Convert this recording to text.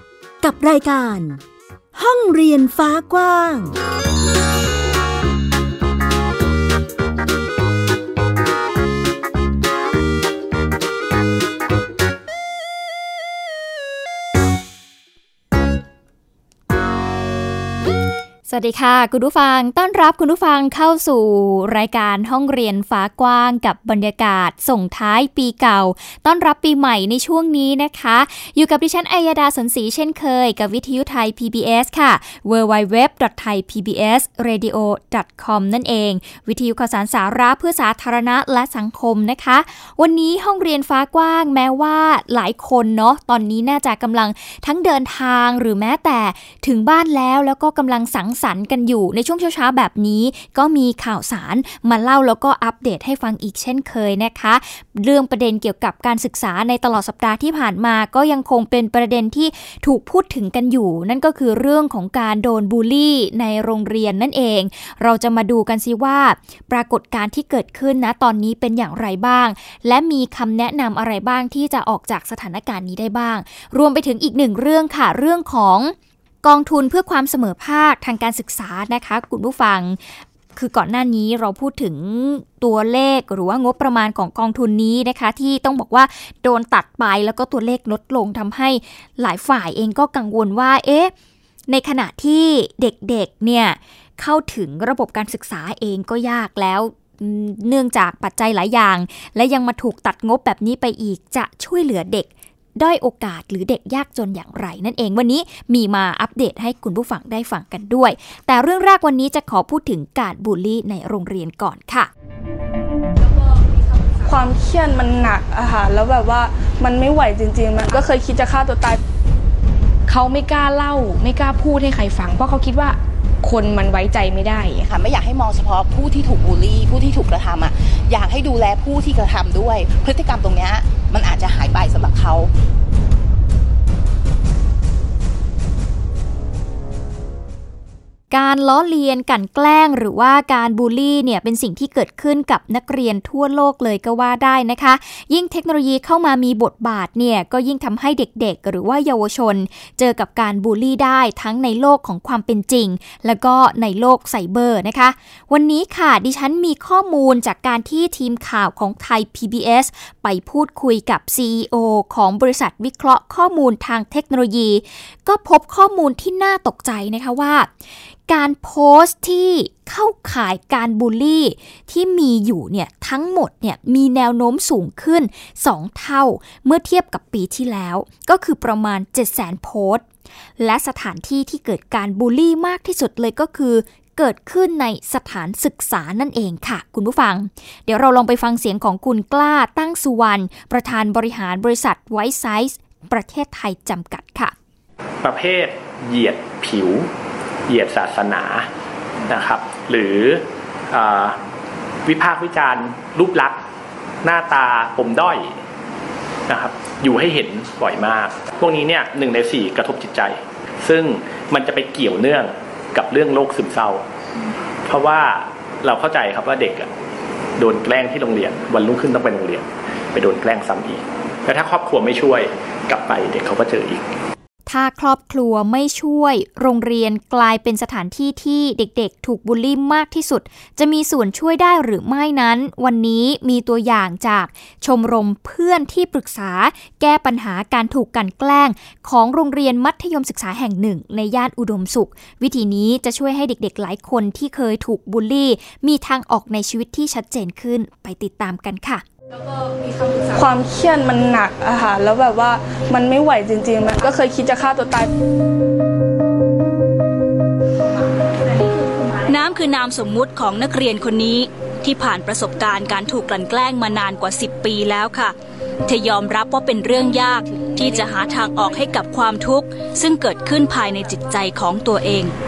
กับรายการ ห้องเรียนฟ้ากว้าง สวัสดีค่ะ คุณผู้ฟังต้อนรับคุณผู้ฟังเข้าสู่รายการห้องเรียนฟ้ากว้างกับบรรยากาศส่งท้ายปีเก่า ต้อนรับปีใหม่ในช่วงนี้นะคะ อยู่กับดิฉันอัยดาสนศรีเช่นเคย กับวิทยุไทย PBS ค่ะ www.thaipbsradio.com นั่นเอง วิทยุข่าวสารสาระเพื่อสาธารณะและสังคมนะคะ วันนี้ห้องเรียนฟ้ากว้างแม้ว่าหลายคนเนาะตอนนี้น่าจะกำลังทั้งเดินทางหรือแม้แต่ถึงบ้านแล้วแล้วก็กำลังสังสรรค์กันอยู่ในช่วงเช้าๆแบบนี้ ก็มีข่าวสารมาเล่าแล้วก็อัปเดตให้ฟังอีกเช่นเคยนะคะ เรื่องประเด็นเกี่ยวกับการศึกษาในตลอดสัปดาห์ที่ผ่านมา ก็ยังคงเป็นประเด็นที่ถูกพูดถึงกันอยู่ นั่นก็คือเรื่องของการโดนบูลลี่ในโรงเรียนนั่นเอง เราจะมาดูกันซิว่าปรากฏการณ์ที่เกิดขึ้นนะตอนนี้เป็นอย่างไรบ้าง และมีคำแนะนำอะไรบ้างที่จะออกจากสถานการณ์นี้ได้บ้าง รวมไปถึงอีกหนึ่งเรื่องค่ะเรื่องของ กองทุนเพื่อความเสมอภาคทางการศึกษานะคะคุณผู้ฟัง คือก่อนหน้านี้เราพูดถึงตัวเลขหรือว่างบประมาณของกองทุนนี้นะคะ ที่ต้องบอกว่าโดนตัดไปแล้วก็ตัวเลขลดลงทำให้หลายฝ่ายเองก็กังวลว่า เอ๊ะ ในขณะที่เด็กๆเนี่ยเข้าถึงระบบการศึกษาเองก็ยากแล้วเนื่องจากปัจจัยหลายอย่าง และยังมาถูกตัดงบแบบนี้ไปอีกจะช่วยเหลือเด็ก ด้อยโอกาสหรือเด็กยากจนอย่างไร นั่นเองวันนี้มีมาอัปเดตให้คุณผู้ฟังได้ฟังกันด้วย แต่เรื่องแรกวันนี้จะขอพูดถึงการบูลลี่ในโรงเรียนก่อนค่ะ ความเครียดมันหนักอะค่ะแล้วแบบว่ามันไม่ไหวจริง ๆ มันก็เคยคิดจะฆ่าตัวตายเขาไม่กล้าเล่า ไม่กล้าพูดให้ใครฟัง เพราะเขาคิดว่า คนมันไว้ใจไม่ได้ค่ะไม่อยากให้มองเฉพาะผู้ที่ถูกบูลลี่ ผู้ที่ถูกกระทำอะอยากให้ดูแลผู้ที่กระทำด้วย พฤติกรรมตรงนี้มันอาจจะหายไปสำหรับเขา การล้อเลียนกันแกล้งหรือว่าการบูลลี่เนี่ยเป็นสิ่งที่เกิดขึ้นกับนักเรียนทั่วโลกเลยก็ว่าได้นะคะ ยิ่งเทคโนโลยีเข้ามามีบทบาทเนี่ยก็ยิ่งทำให้เด็กๆ หรือว่าเยาวชน เจอกับการบูลลี่ได้ทั้งในโลกของความเป็นจริง แล้วก็ในโลกไซเบอร์นะคะ วันนี้ค่ะดิฉันมีข้อมูลจากการที่ทีมข่าวของไทย PBS ไปพูดคุยกับ CEO ของบริษัทวิเคราะห์ข้อมูลทางเทคโนโลยี ก็พบข้อมูลที่น่าตกใจนะคะว่า การโพสต์ที่เข้าข่ายการบูลลี่ ที่มีอยู่เนี่ยทั้งหมดเนี่ยมีแนวโน้มสูงขึ้น 2 เท่าเมื่อเทียบกับปีที่แล้ว ก็คือประมาณ700,000โพสต์ และสถานที่ที่เกิดการบูลลี่มากที่สุดเลยก็คือเกิดขึ้นในสถานศึกษานั่นเองค่ะ คุณผู้ฟัง เดี๋ยวเราลองไปฟังเสียงของคุณกล้าตั้งสุวรรณประธานบริหารบริษัทไวซ์ไซส์ประเทศไทยจำกัดค่ะ ประเภทเหยียดผิว เหยียดศาสนานะครับ หรืออวิพากษ์วิจารณ์รูปลักษณ์หน้าตาปมด้อยนะครับ อยู่ให้เห็นบ่อยมาก พวกนี้เนี่ยหนึ่งในสี่กระทบจิตใจ ซึ่งมันจะไปเกี่ยวเนื่องกับเรื่องโรคซึมเศร้า เพราะว่าเราเข้าใจครับว่าเด็กอะโดนแกล้งที่โรงเรียน วันรุ่งขึ้นต้องไปโรงเรียน ไปโดนแกล้งซ้ำอีก แต่ถ้าครอบครัวไม่ช่วยกลับไปเด็กเขาก็เจออีก ถ้าครอบครัวไม่ช่วย โรงเรียนกลายเป็นสถานที่ที่เด็กๆ ถูกบูลลี่มากที่สุด จะมีส่วนช่วยได้หรือไม่นั้น วันนี้มีตัวอย่างจากชมรมเพื่อนที่ปรึกษา แก้ปัญหาการถูกกันแกล้ง ของโรงเรียนมัธยมศึกษาแห่งหนึ่ง ในย่านอุดมสุข วิธีนี้จะช่วยให้เด็กๆ หลายคนที่เคยถูกบูลลี่ มีทางออกในชีวิตที่ชัดเจนขึ้นไปติดตามกันค่ะ ความเครียดมันหนักอะค่ะแล้วแบบว่ามันไม่ไหวจริง ๆ มันก็เคยคิดจะฆ่าตัวตาย น้ำคือนามสมมุติของนักเรียนคนนี้ที่ผ่านประสบการณ์การถูกกลั่นแกล้งมานานกว่า 10 ปีแล้วค่ะ เธอยอมรับว่าเป็นเรื่องยากที่จะหาทางออกให้กับความทุกข์ ซึ่งเกิดขึ้นภายในจิตใจของตัวเอง